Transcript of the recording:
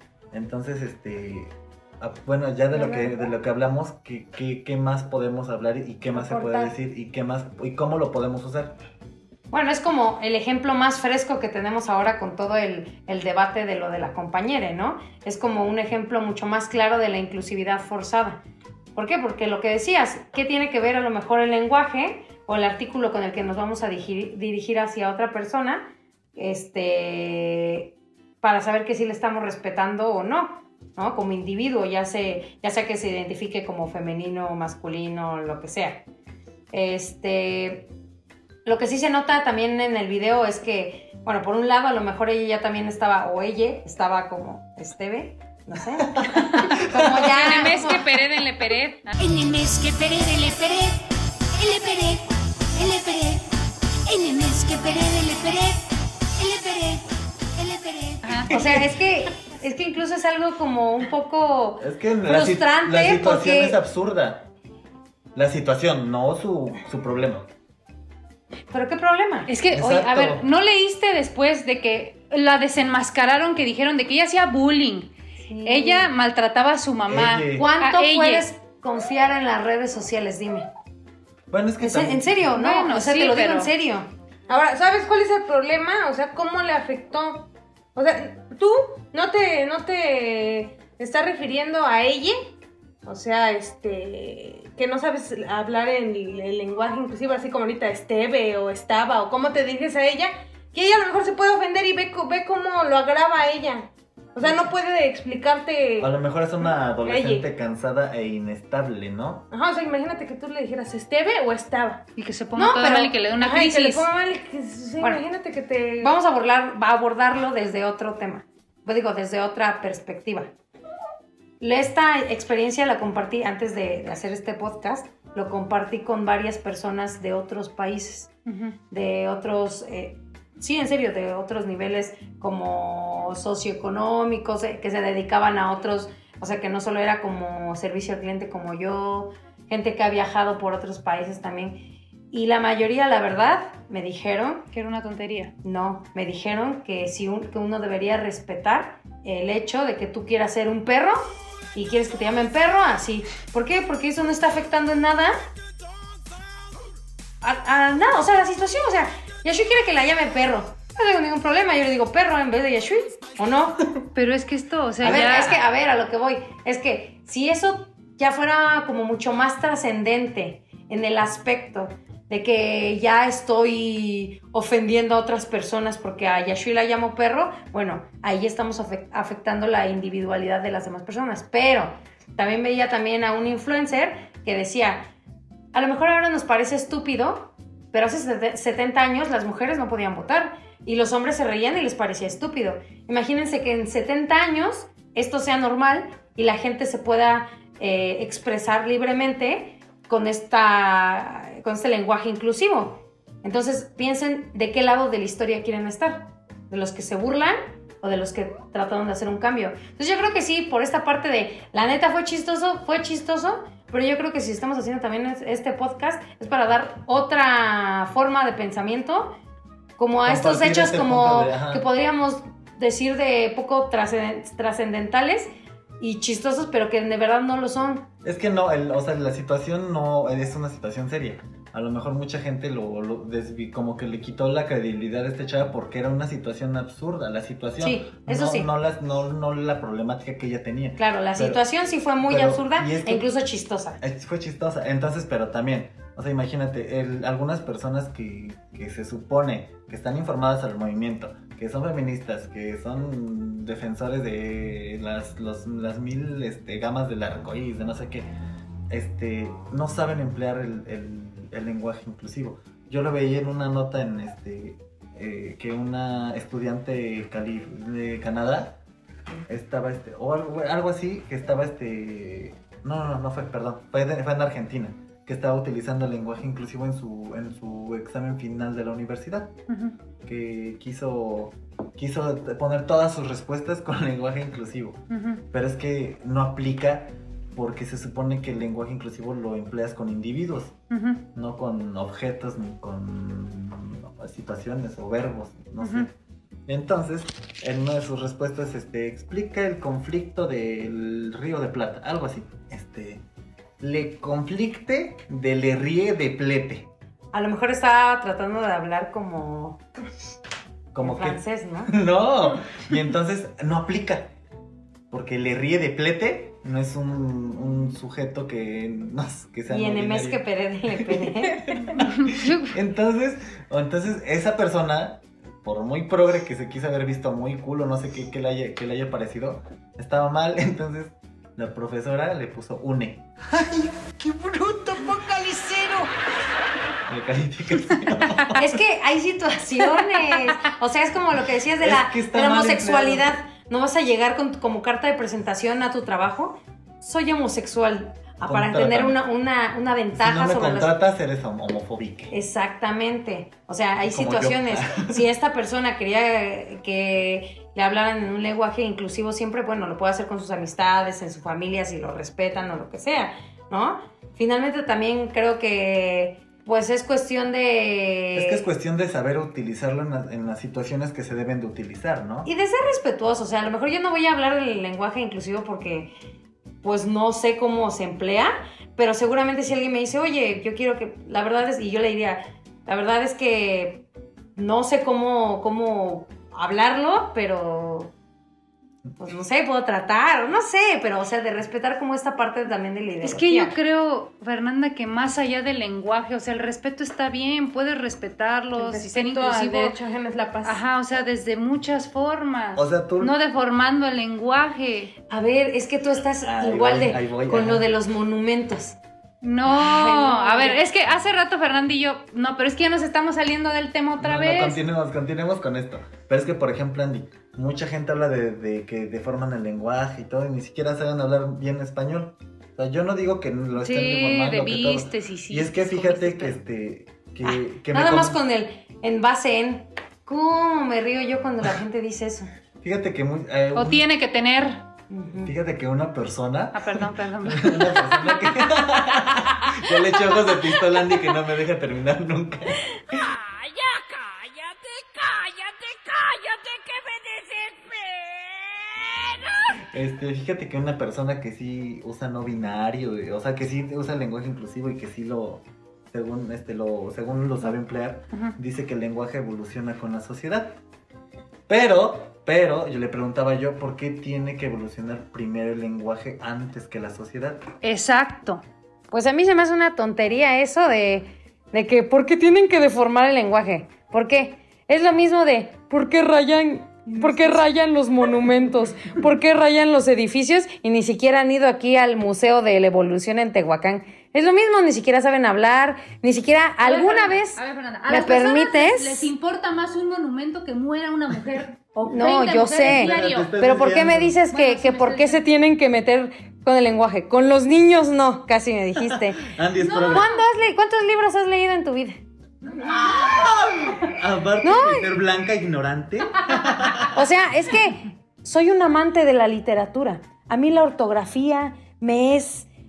Entonces, este, bueno, ya de lo que de lo que hablamos, ¿qué, qué, qué más podemos hablar y qué más se puede Aportar. decir y qué más y cómo lo podemos usar? Bueno, es como el ejemplo más fresco que tenemos ahora con todo el, el debate de lo de la compañera, ¿no? Es como un ejemplo mucho más claro de la inclusividad forzada. ¿Por qué? Porque lo que decías, ¿qué tiene que ver a lo mejor el lenguaje o el artículo con el que nos vamos a dirigir, dirigir hacia otra persona? Este, para saber que sí le estamos respetando o no, ¿no? Como individuo, ya, se, ya sea que se identifique como femenino, masculino, lo que sea. Este, lo que sí se nota también en el video es que, bueno, por un lado a lo mejor ella ya también estaba, o ella estaba como Esteve, no sé. como ya... En el mes que pered, en le pered. En el mes que pered, en le pered, en le pered, en le en el mes que pered, en le pered, en le pered, en le pered. O sea, es que, es que incluso es algo como un poco Es que la, frustrante la situación porque... es absurda. La situación, no su, su problema. ¿Pero qué problema? Es que, oye, a ver, ¿no leíste después de que la desenmascararon que dijeron de que ella hacía bullying? Ella maltrataba a su mamá. Ella. ¿Cuánto A ella. puedes confiar en las redes sociales? Dime. Bueno, es que también- en serio, no, Bueno, o sea, sí, te lo digo pero- en serio. Ahora, ¿sabes cuál es el problema? O sea, ¿cómo le afectó? O sea, tú no te, no te estás refiriendo a ella. O sea, este, que no sabes hablar en el, lenguaje inclusive, así como ahorita Esteve o estaba, o cómo te diriges a ella, que ella a lo mejor se puede ofender y ve, ve cómo lo agrava a ella. O sea, no puede explicarte. A lo mejor es una adolescente cansada e inestable, ¿no? Ajá, o sea, imagínate que tú le dijeras Esteve o estaba. Y que se ponga No, todo pero- mal y que le dé una Ajá, y que le crisis. ponga mal y que- sí, Bueno, imagínate que te. Vamos a, abordar, a abordarlo desde otro tema. Pues digo, desde otra perspectiva. Esta experiencia la compartí antes de, de hacer este podcast. Lo compartí con varias personas de otros países, de otros, eh, sí, en serio, de otros niveles como socioeconómicos, eh, que se dedicaban a otros, o sea, que no solo era como servicio al cliente como yo, gente que ha viajado por otros países también. Y la mayoría, la verdad, me dijeron Que era una tontería. no, me dijeron que, si un- que uno debería respetar el hecho de que tú quieras ser un perro y quieres que te llamen perro, así. ¿Por qué? Porque eso no está afectando en nada a, a nada, o sea, la situación, o sea, Yashui quiere que la llame perro. No tengo ningún problema, yo le digo perro en vez de Yashui, ¿o no? Pero es que esto, o sea, a ver, es que, a ver, a lo que voy, es que si eso ya fuera como mucho más trascendente en el aspecto de que ya estoy ofendiendo a otras personas porque a Yashui la llamo perro, bueno, ahí estamos afec- afectando la individualidad de las demás personas. Pero también veía también a un influencer que decía, a lo mejor ahora nos parece estúpido, pero hace sete- 70 años las mujeres no podían votar y los hombres se reían y les parecía estúpido. Imagínense que en 70 años esto sea normal y la gente se pueda eh, expresar libremente con, esta, con este lenguaje inclusivo. Entonces piensen de qué lado de la historia quieren estar, de los que se burlan o de los que trataron de hacer un cambio. Entonces yo creo que sí, por esta parte de, la neta fue chistoso, fue chistoso, pero yo creo que si estamos haciendo también es- este podcast es para dar otra forma de pensamiento, como a estos hechos este como de- que podríamos decir de poco trascenden- trascendentales y chistosos, pero que de verdad no lo son. Es que no, el- o sea, la situación no es una situación seria. A lo mejor mucha gente lo, lo como que le quitó la credibilidad a este chava porque era una situación absurda. La situación, Sí, eso no, sí. No, las- no, no la problemática que ella tenía. Claro, la Pero- situación sí fue muy pero- absurda y es que- e incluso chistosa. Fue chistosa. Entonces, pero también, o sea, imagínate, el- algunas personas que, que se supone que están informadas al movimiento, que son feministas, que son defensores de las, los- las mil este, gamas del arcoíris, de no sé qué, este, no saben emplear el, el- el lenguaje inclusivo. Yo lo veía en una nota en este eh, que una estudiante cali- de Canadá estaba este o algo, algo así que estaba este no no no fue perdón fue, de- fue en Argentina que estaba utilizando el lenguaje inclusivo en su en su examen final de la universidad que quiso quiso poner todas sus respuestas con lenguaje inclusivo. Pero es que no aplica porque se supone que el lenguaje inclusivo lo empleas con individuos no con objetos ni con situaciones o verbos, no sé. Entonces, en una de sus respuestas, este, explica el conflicto del Río de Plata, algo así. Este, le conflicte de le ríe de plete. A lo mejor estaba tratando de hablar como, Como que francés, ¿no? No, y entonces no aplica. Porque le ríe de plete, no es un, un sujeto que, no, que sea Y en mes que peré. Entonces, entonces esa persona, por muy progre que se quiso haber visto muy cool o no sé qué, qué le, haya, qué le haya parecido, estaba mal, entonces la profesora le puso une. ¡Ay, qué bruto! ¡Póngale cero! es que hay situaciones. O sea, es como lo que decías de Es la, que está de la mal homosexualidad. No vas a llegar con, como carta de presentación a tu trabajo. Soy homosexual. ah, Para tener una, una, una Si ventaja no me sobre las contratas, eres homo- homofóbico. Exactamente. O sea, hay Como situaciones. Si esta persona quería que le hablaran en un lenguaje inclusivo siempre, bueno, lo puede hacer con sus amistades, en su familia, si lo respetan o lo que sea, ¿no? Finalmente también creo que pues es cuestión de... Es que es cuestión de saber utilizarlo en, las- en las situaciones que se deben de utilizar, ¿no? Y de ser respetuoso, o sea, a lo mejor yo no voy a hablar del lenguaje inclusivo porque pues no sé cómo se emplea, pero seguramente si alguien me dice, oye, yo quiero que, la verdad es, y yo le diría, la verdad es que no sé cómo, cómo hablarlo, pero pues no sé, puedo tratar, o no sé, pero o sea, de respetar como esta parte también de la ideología. Es que yo creo, Fernanda, que más allá del lenguaje, o sea, el respeto está bien, puedes respetarlos y ser inclusivo. es la paz. Ajá, o sea, desde muchas formas. O sea, tú- No deformando el lenguaje. A ver, es que tú estás Ahí igual voy, de voy, con ajá. lo de los monumentos. No, Ay, no, a ver, es que hace rato Fernanda y yo, no, pero es que ya nos estamos saliendo del tema otra No, vez. No, continuemos, continuemos con esto. Pero es que, por ejemplo, Andy, mucha gente habla de, de que deforman el lenguaje y todo, y ni siquiera saben hablar bien español. O sea, yo no digo que lo estén Sí, deformando. que todo. debistes y sí. Y es que fíjate que este. Que, que me Nada más con el en base en. ¿Cómo me río yo cuando la gente dice eso? Fíjate que muy. eh, O un- tiene que tener. Fíjate que una persona. Ah, perdón, perdón. Una persona que. Yo le echo ojos de pistola a Andy que no me deja terminar nunca. Este, fíjate que una persona que sí usa no binario, o sea, que sí usa el lenguaje inclusivo y que sí lo, según este, lo, según lo sabe emplear, Ajá. dice que el lenguaje evoluciona con la sociedad. Pero, pero, yo le preguntaba yo, ¿por qué tiene que evolucionar primero el lenguaje antes que la sociedad? Exacto. Pues a mí se me hace una tontería eso de, de que ¿por qué tienen que deformar el lenguaje? ¿Por qué? Es lo mismo de ¿por qué rayan, por qué rayan los monumentos? ¿Por qué rayan los edificios? Y ni siquiera han ido aquí al Museo de la Evolución en Tehuacán. Es lo mismo, ni siquiera saben hablar, ni siquiera A ver, alguna vez a ver, Fernanda, a me las permites. Les importa más un monumento que muera una mujer. O No, 20 yo sé. Pero ¿por qué me dices que, que me por qué se tienen que meter con el lenguaje? Con los niños no, casi me dijiste. Andy es progre- ¿Cuándo has le- ¿Cuántos libros has leído en tu vida? Aparte No. de ser blanca ignorante. O sea, es que soy un amante de la literatura. A mí la ortografía me es